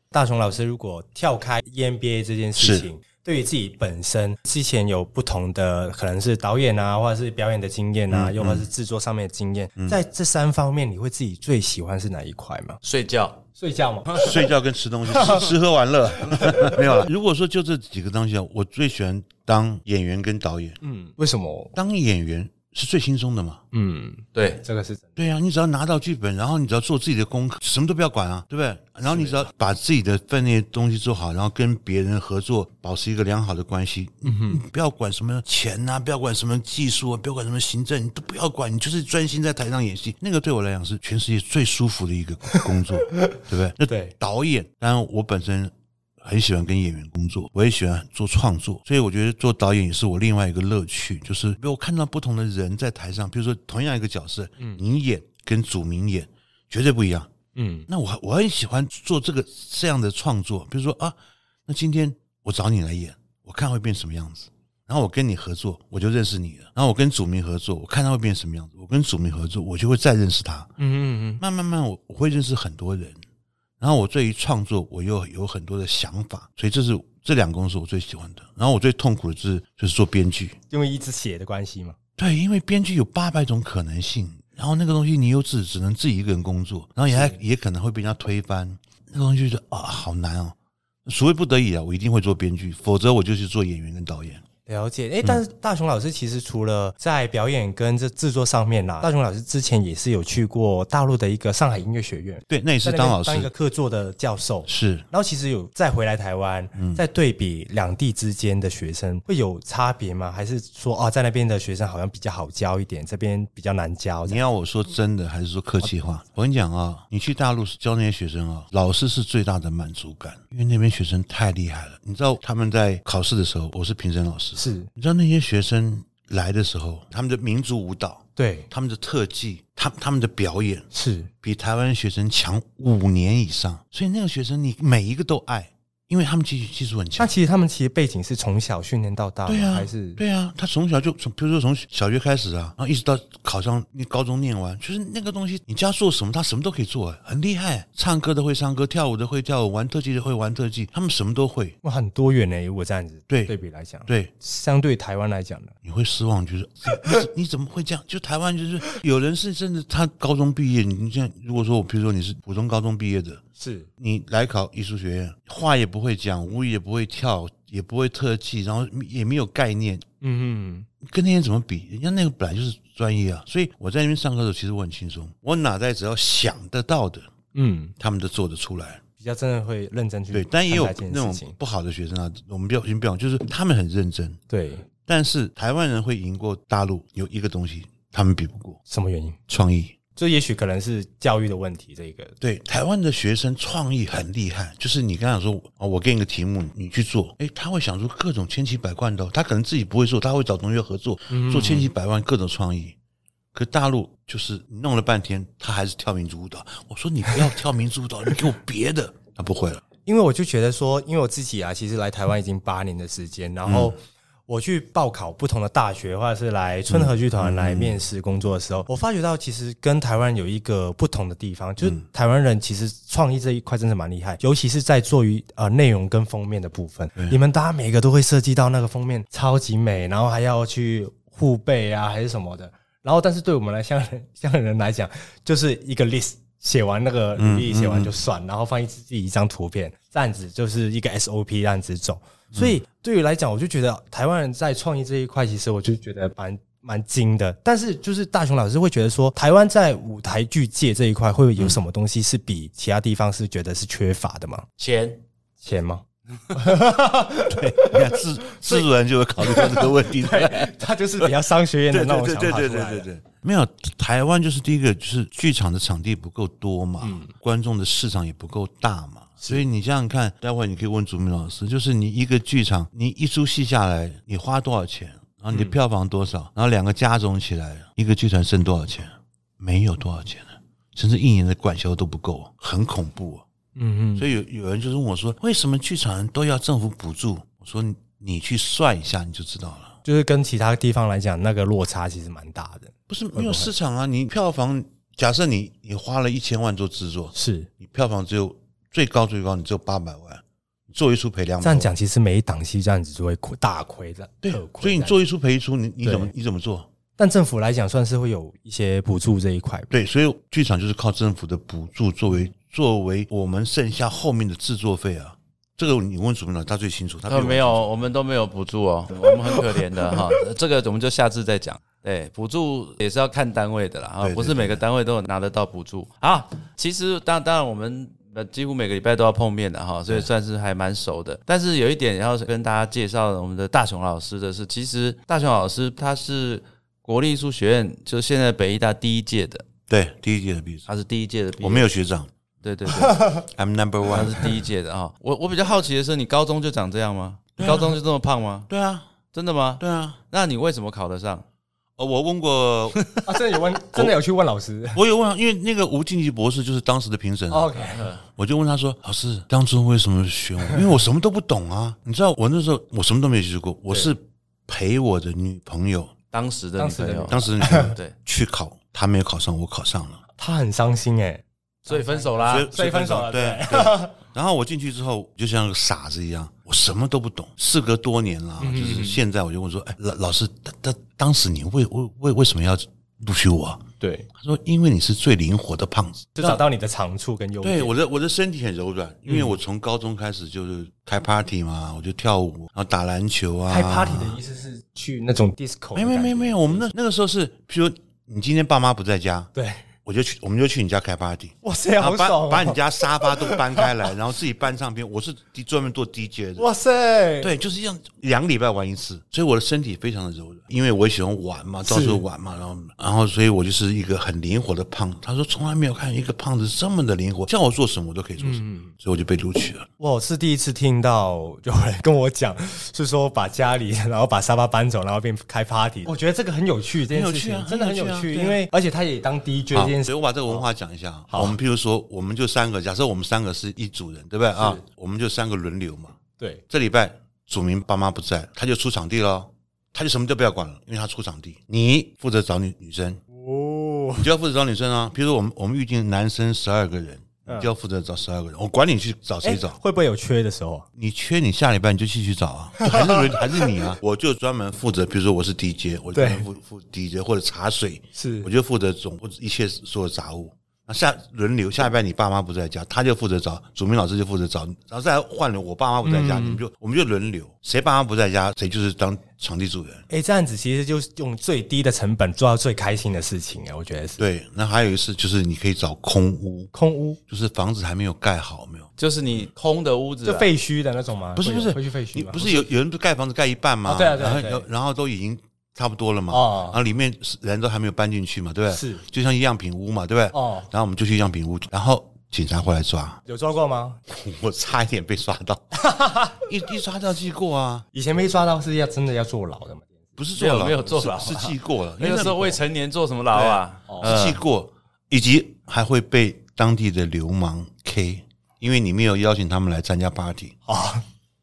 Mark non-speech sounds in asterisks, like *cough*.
大雄老师如果跳开 EMBA 这件事情，对于自己本身之前有不同的，可能是导演啊，或者是表演的经验啊，又或者是制作上面的经验，在这三方面，你会自己最喜欢是哪一块吗？嗯睡觉，睡觉吗？睡觉跟吃东西，吃吃喝玩乐 *laughs* 没有了。如果说就这几个东西啊，我最喜欢当演员跟导演。嗯，为什么？当演员是最轻松的嘛？嗯，对，这个是真的。对啊，你只要拿到剧本，然后你只要做自己的功课，什么都不要管啊，对不对？然后你只要把自己的分内东西做好，然后跟别人合作，保持一个良好的关系。嗯不要管什么钱呐、不要管什么技术啊，不要管什么行政，你都不要管，你就是专心在台上演戏。那个对我来讲是全世界最舒服的一个工作， *laughs* 对不对？那对导演，当然我本身。很喜欢跟演员工作，我也喜欢做创作，所以我觉得做导演也是我另外一个乐趣，就是比如我看到不同的人在台上，比如说同样一个角色，你演跟祖明演绝对不一样。嗯，那我我很喜欢做这个这样的创作，比如说啊，那今天我找你来演，我看会变什么样子。然后我跟你合作，我就认识你了。然后我跟祖明合作，我看他会变什么样子。我跟祖明合作，我就会再认识他。嗯嗯慢慢慢我，我会认识很多人。然后我对于创作，我又有很多的想法，所以这是这两个工作我最喜欢的。然后我最痛苦的就是就是做编剧，嗯，因为一直写的关系嘛。对，因为编剧有八百种可能性，然后那个东西你又只只能自己一个人工作，然后也还也可能会被人家推翻，那个东西就是啊，好难哦。所谓不得已啊，我一定会做编剧，否则我就去做演员跟导演。了解，哎、但是大雄老师其实除了在表演跟这制作上面啦，啊大雄老师之前也是有去过大陆的一个上海音乐学院，对，那也是在那当边老当一个师，客座的教授。是然后其实有再回来台湾，嗯再对比两地之间的学生会有差别吗？还是说啊，在那边的学生好像比较好教一点，这边比较难教？你要我说真的还是说客气话？我跟你讲啊，你去大陆教那些学生啊，老师是最大的满足感，因为那边学生太厉害了。你知道他们在考试的时候，我是评审老师，是你知道那些学生来的时候，他们的民族舞蹈、对，他们的特技、他他们的表演，是比台湾学生强五年以上，所以那个学生你每一个都爱，因为他们技术技术很那强。其实他们其实背景是从小训练到大吗，对啊还，是对啊，他从小就从，比如说从小学开始啊，然后一直到考上那高中念完，就是那个东西，你叫他做什么，他什么都可以做，很厉害。唱歌的会唱歌，跳舞的会跳舞，玩特技的会玩特技，他们什么都会。哇很多元呢、如果这样子对对比来讲，对，相对台湾来讲呢，你会失望，就是你你怎么会这样？就台湾就是有人是真的，他高中毕业，你这样如果说我，比如说你是普通高中毕业的，是你来考艺术学院，话也不会讲，舞也不会跳，也不会特技，然后也没有概念，嗯嗯，跟那些人怎么比？人家那个本来就是专业啊，所以我在那边上课的时候，其实我很轻松，我脑袋只要想得到的，嗯，他们都做得出来。比较真的会认真去对，但也有看待这件那事种情，不好的学生啊，我们不要先不要，就是他们很认真，对，但是台湾人会赢过大陆有一个东西，他们比不过什么原因？创意。就也许可能是教育的问题，这个对，台湾的学生创意很厉害，就是你刚才说，哦，我给你个题目，你去做，诶，他会想出各种千奇百怪的哦，他可能自己不会做，他会找同学合作，做千奇百万各种创意。可大陆就是弄了半天，他还是跳民族舞蹈。我说你不要跳民族舞蹈，你给我别的。他不会了， *laughs* 因为我就觉得说，因为我自己啊，其实来台湾已经八年的时间，然后我去报考不同的大学，或者是来春和剧团来面试工作的时候，我发觉到其实跟台湾有一个不同的地方，就是台湾人其实创意这一块真的蛮厉害，尤其是在做于呃内容跟封面的部分，你们大家每个都会设计到那个封面超级美，然后还要去互背啊还是什么的，然后但是对我们来像人像人来讲，就是一个 list。写完那个履嗯历，写完就算，然后放一自己一张图片，这样子就是一个 SOP 这样子走。所嗯以对于来讲，我就觉得台湾人在创意这一块，其实我就觉得蛮蛮精的。但是就是大雄老师会觉得说，台湾在舞台剧界这一块会有什么东西是比其他地方是觉得是缺乏的吗？钱钱吗？你看制制作人就会考虑到这个问题。他就是比较商学院的那种想法出来的。 *laughs* 对，没有台湾就是第一个就是剧场的场地不够多嘛，嗯观众的市场也不够大嘛，所以你想想看，待会儿你可以问祖明老师，就是你一个剧场，你一出戏下来，你花多少钱，然后你的票房多嗯少，然后两个加总起来，一个剧团剩多少钱？没有多少钱了，甚至一年的管销都不够，很恐怖、啊。嗯嗯，所以有有人就是问我说，为什么剧场都要政府补助？我说你你去算一下你就知道了。就是跟其他地方来讲，那个落差其实蛮大的。不是没有市场啊！你票房，假设你你花了一千万做制作，是你票房只有最高最高你只有八百万，你做一出赔两百。这样，讲，其实每一档戏这样子就会亏大亏的，对特，亏这所以你样做一出赔一出，你你对怎么你怎么做？但政府来讲，算是会有一些补助这一块。对，所以剧场就是靠政府的补助作为作为我们剩下后面的制作费啊。这个你问主编长，他最清楚，他啊比呃我没有，我们都没有补助哦，我们很可怜的哈。这个我们就下次再讲。对，补助也是要看单位的啦，啊对，对不是每个单位都有拿得到补助啊。其实当当然我们。呃，几乎每个礼拜都要碰面的哈，所以算是还蛮熟的。但是有一点要跟大家介绍我们的大雄老师的是，其实大雄老师他是国立艺术学院，就是现在北艺大第一届的，对第一届的毕业生，他是第一届啊的毕业。我没有学长对对对， ，I'm number 他 one。是第一届的啊、我我比较好奇的是，你高中就长这样吗？啊你高中就这么胖吗？对啊，真的吗？对啊。那你为什么考得上？哦，我问过， *laughs* 啊，真的有问，真的有去问老师。我有问，因为那个吴敬吉博士就是当时的评审啊 OK，我就问他说：“老师，当初为什么选我？因为我什么都不懂啊！ *laughs* 你知道，我那时候我什么都没学过，我是陪我的女朋友，当时的当女时的朋友女，当时的女朋友对，去考，她没有考上，我考上了，他很伤心哎、啊所以分手啦所。以所以分手了对。对然后我进去之后，就像个傻子一样，我什么都不懂。事隔多年了啊，就是现在，我就问说：‘哎，老老师，当当当时你为为为为什么要录取我啊？’对，他说：“因为你是最灵活的胖子。就找到你的长处跟优对，点。我的我的身体很柔软，因为嗯我从高中开始就是开 party 嘛，我就跳舞，然后打篮球啊。开 party 的意思是去那种 disco，没有没有没有没有，有，我们那那个时候是，譬如你今天爸妈不在家，对，我就去，我们就去你家开 party。哇塞，然后好把爽哦！啊把你家沙发都搬开来，然后自己搬唱片。我是专门做 DJ 的，哇塞，对，就是这样，两个礼拜玩一次，所以我的身体非常的柔软，因为我也喜欢玩嘛，到处玩嘛，然后然后所以我就是一个很灵活的胖子。他说从来没有看一个胖子这么的灵活，叫我做什么我都可以做什嗯么，所以我就被录取了。我是第一次听到有人跟我讲，是说把家里，然后把沙发搬走，然后变开 party。我觉得这个很有趣，这件事情很有趣啊真的很有很有趣，趣啊因为而且他也当 DJ 这好，件事所以。我把这个文化讲一下啊。我们譬如说，我们就三个，假设我们三个是一组人，对不对啊？我们就三个轮流嘛。对，这礼拜祖明爸妈不在，他就出场地了，他就什么都不要管了，因为他出场地。你负责找女女生，哦，你就要负责找女生啊。比如说我们我们预定男生十二个人，你就要负责找十二个人，我管你去找谁找。会不会有缺的时候啊？你缺你下礼拜你就继续找啊，还是轮还是你啊？ *laughs* 我就专门负责，比如说我是 DJ，我就对专门负负 DJ 或者茶水，是我就负责总一切所有杂物。那下轮流，下礼拜你爸妈不在家，他就负责找祖明老师就负责找，然后再换轮，我爸妈不在家，你嗯们就我们就轮流，谁爸妈不在家，谁就是当场地主人。哎、这样子其实就是用最低的成本做到最开心的事情啊，我觉得是。对，那还有一次就是你可以找空屋，空屋就是房子还没有盖好，没有。就是你空的屋子就啊，废墟的那种吗？不是会不有是会去废墟你吗？不是有有人不是盖房子盖一半吗？哦对啊对啊然对后然后都已经差不多了嘛，哦然后里面人都还没有搬进去嘛，对不对？是就像样品屋嘛，对不对？哦然后我们就去样品屋，然后警察会来抓， *laughs* 有抓过吗？我差一点被抓 *laughs* 到，一一抓到记过啊，以前被抓到是要真的要坐牢的吗？不是坐牢，没有没有坐牢啊是是记过了，因那为个时候未成年做什么牢啊？哦是记过，以及还会被当地的流氓 K，因为你没有邀请他们来参加 party，啊，